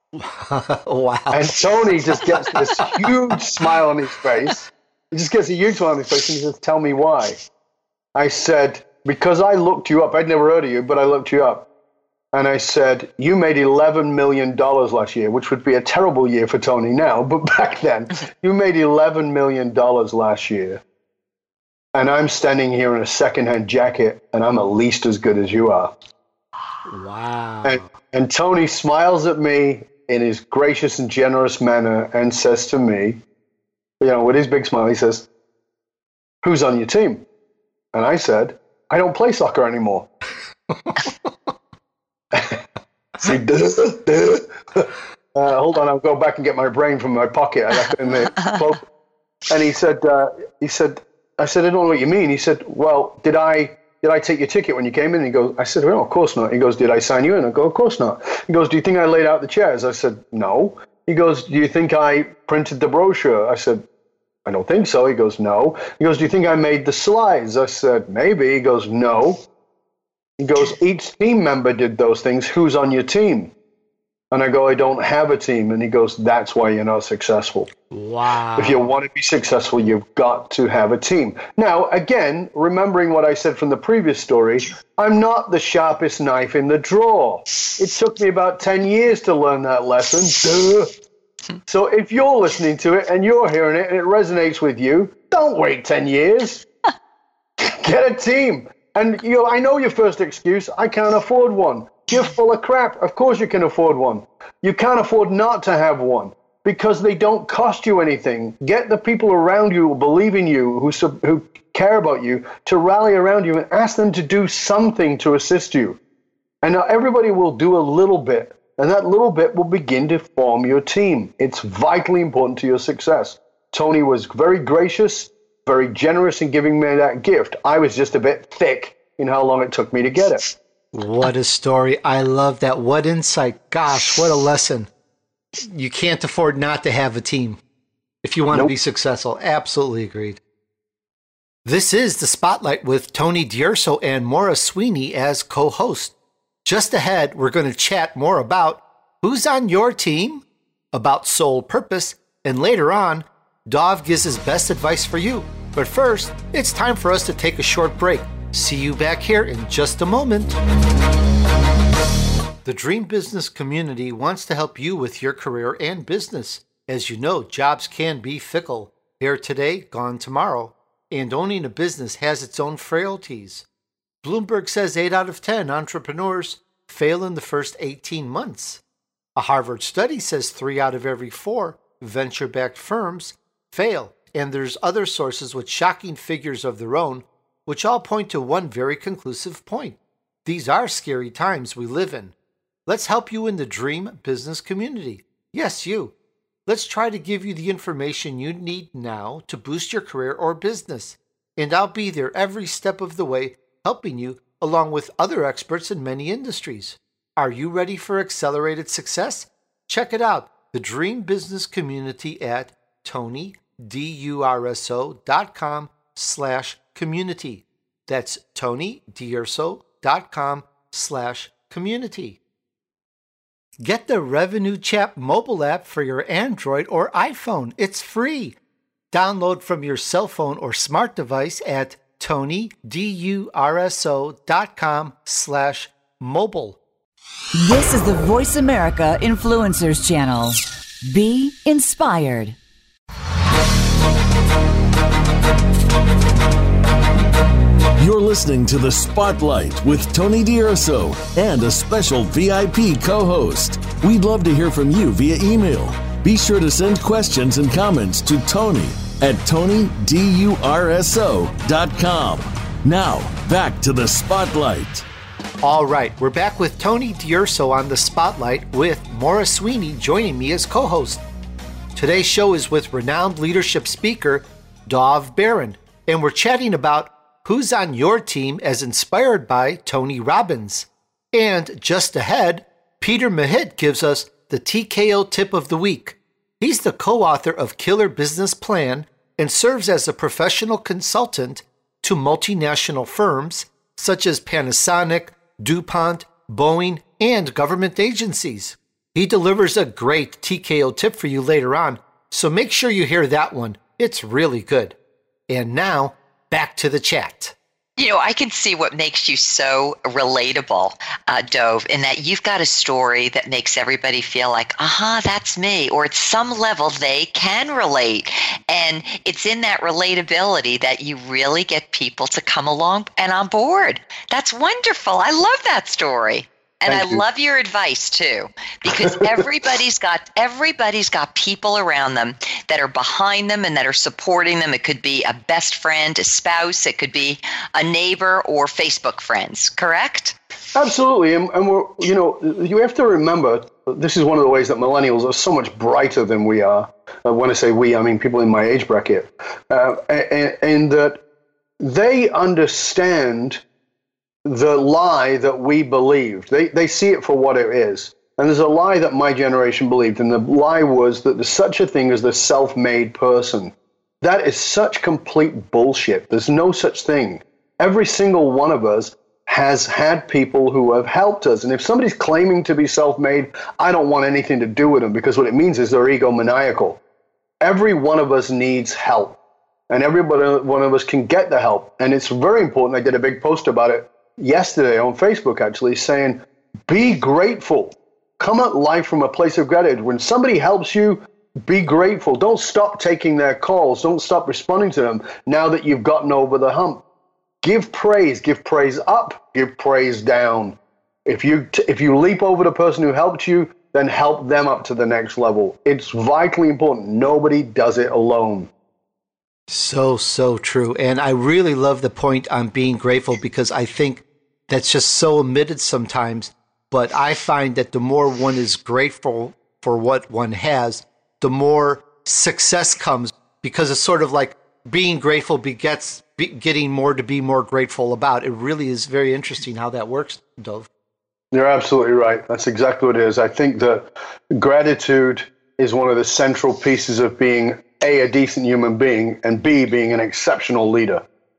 wow. And Tony just gets this huge smile on his face. He just gets a huge smile on his face and he says, Tell me why. I said, Because I looked you up. I'd never heard of you, but I looked you up and I said, You made $11 million last year, which would be a terrible year for Tony now, but back then, you made $11 million last year. And I'm standing here in a secondhand jacket, and I'm at least as good as you are. Wow. And, and Tony smiles at me in his gracious and generous manner and says to me, you know, with his big smile, he says, Who's on your team? And I said, I don't play soccer anymore. See, duh, duh. Uh, hold on, I'll go back and get my brain from my pocket. I left it in the And he said, uh, he said, I said, I don't know what you mean. He said, well, did I did I take your ticket when you came in? He goes, I said, well, of course not. He goes, did I sign you in? I go, of course not. He goes, do you think I laid out the chairs? I said, no. He goes, do you think I printed the brochure? I said, I don't think so. He goes, no. He goes, do you think I made the slides? I said, maybe. He goes, no. He goes, each team member did those things. Who's on your team? And I go, I don't have a team. And he goes, that's why you're not successful. Wow. If you want to be successful, you've got to have a team. Now, again, remembering what I said from the previous story, I'm not the sharpest knife in the drawer. It took me about 10 years to learn that lesson. Duh. So if you're listening to it and you're hearing it and it resonates with you, don't wait 10 years. Get a team. And you, I know your first excuse. I can't afford one. You're full of crap. Of course you can afford one. You can't afford not to have one because they don't cost you anything. Get the people around you who believe in you, who who care about you, to rally around you and ask them to do something to assist you. And now everybody will do a little bit, and that little bit will begin to form your team. It's vitally important to your success. Tony was very gracious very generous in giving me that gift. I was just a bit thick in how long it took me to get it. What a story. I love that. What insight. Gosh, what a lesson. you can't afford not to have a team if you want nope. to be successful. Absolutely agreed. This is the Spotlight with Tony D'Urso and Maura Sweeney as co host. Just ahead, we're going to chat more about who's on your team, about soul purpose, and later on, Dov gives his best advice for you. But first, it's time for us to take a short break. See you back here in just a moment. The Dream Business community wants to help you with your career and business. As you know, jobs can be fickle. Here today, gone tomorrow. And owning a business has its own frailties. Bloomberg says 8 out of 10 entrepreneurs fail in the first 18 months. A Harvard study says 3 out of every 4 venture backed firms fail. And there's other sources with shocking figures of their own, which all point to one very conclusive point. These are scary times we live in. Let's help you in the dream business community. Yes, you. Let's try to give you the information you need now to boost your career or business. And I'll be there every step of the way, helping you along with other experts in many industries. Are you ready for accelerated success? Check it out, the Dream Business Community at tonydurso.com slash community. That's tonydurso.com slash community. Get the Revenue Chat mobile app for your Android or iPhone. It's free. Download from your cell phone or smart device at tonydurso.com slash mobile. This is the Voice America Influencers Channel. Be inspired. Listening to The Spotlight with Tony D'Urso and a special VIP co host. We'd love to hear from you via email. Be sure to send questions and comments to Tony at tonydurso.com. Now, back to The Spotlight. All right, we're back with Tony D'Urso on The Spotlight with Maura Sweeney joining me as co host. Today's show is with renowned leadership speaker Dov Baron, and we're chatting about Who's on your team as inspired by Tony Robbins? And just ahead, Peter Mehit gives us the TKO tip of the week. He's the co author of Killer Business Plan and serves as a professional consultant to multinational firms such as Panasonic, DuPont, Boeing, and government agencies. He delivers a great TKO tip for you later on, so make sure you hear that one. It's really good. And now, back to the chat. You know, I can see what makes you so relatable, uh, Dov, in that you've got a story that makes everybody feel like, aha, uh-huh, that's me, or at some level they can relate. And it's in that relatability that you really get people to come along and on board. That's wonderful. I love that story. And Thank I you. love your advice too, because everybody's got everybody's got people around them that are behind them and that are supporting them. It could be a best friend, a spouse, it could be a neighbor or Facebook friends. Correct? Absolutely, and, and we're you know you have to remember this is one of the ways that millennials are so much brighter than we are. Uh, when I say we, I mean people in my age bracket, uh, and, and that they understand the lie that we believed. They, they see it for what it is. And there's a lie that my generation believed, and the lie was that there's such a thing as the self made person. That is such complete bullshit. There's no such thing. Every single one of us has had people who have helped us. And if somebody's claiming to be self made, I don't want anything to do with them because what it means is they're egomaniacal. Every one of us needs help, and every one of us can get the help. And it's very important. I did a big post about it yesterday on Facebook actually saying, be grateful. Come at life from a place of gratitude. When somebody helps you, be grateful. Don't stop taking their calls. Don't stop responding to them now that you've gotten over the hump. Give praise. Give praise up. Give praise down. If you t- if you leap over the person who helped you, then help them up to the next level. It's vitally important. Nobody does it alone. So so true. And I really love the point on being grateful because I think that's just so omitted sometimes. But I find that the more one is grateful for what one has, the more success comes because it's sort of like being grateful begets be, getting more to be more grateful about. It really is very interesting how that works, Dov. You're absolutely right. That's exactly what it is. I think that gratitude is one of the central pieces of being A, a decent human being, and B, being an exceptional leader.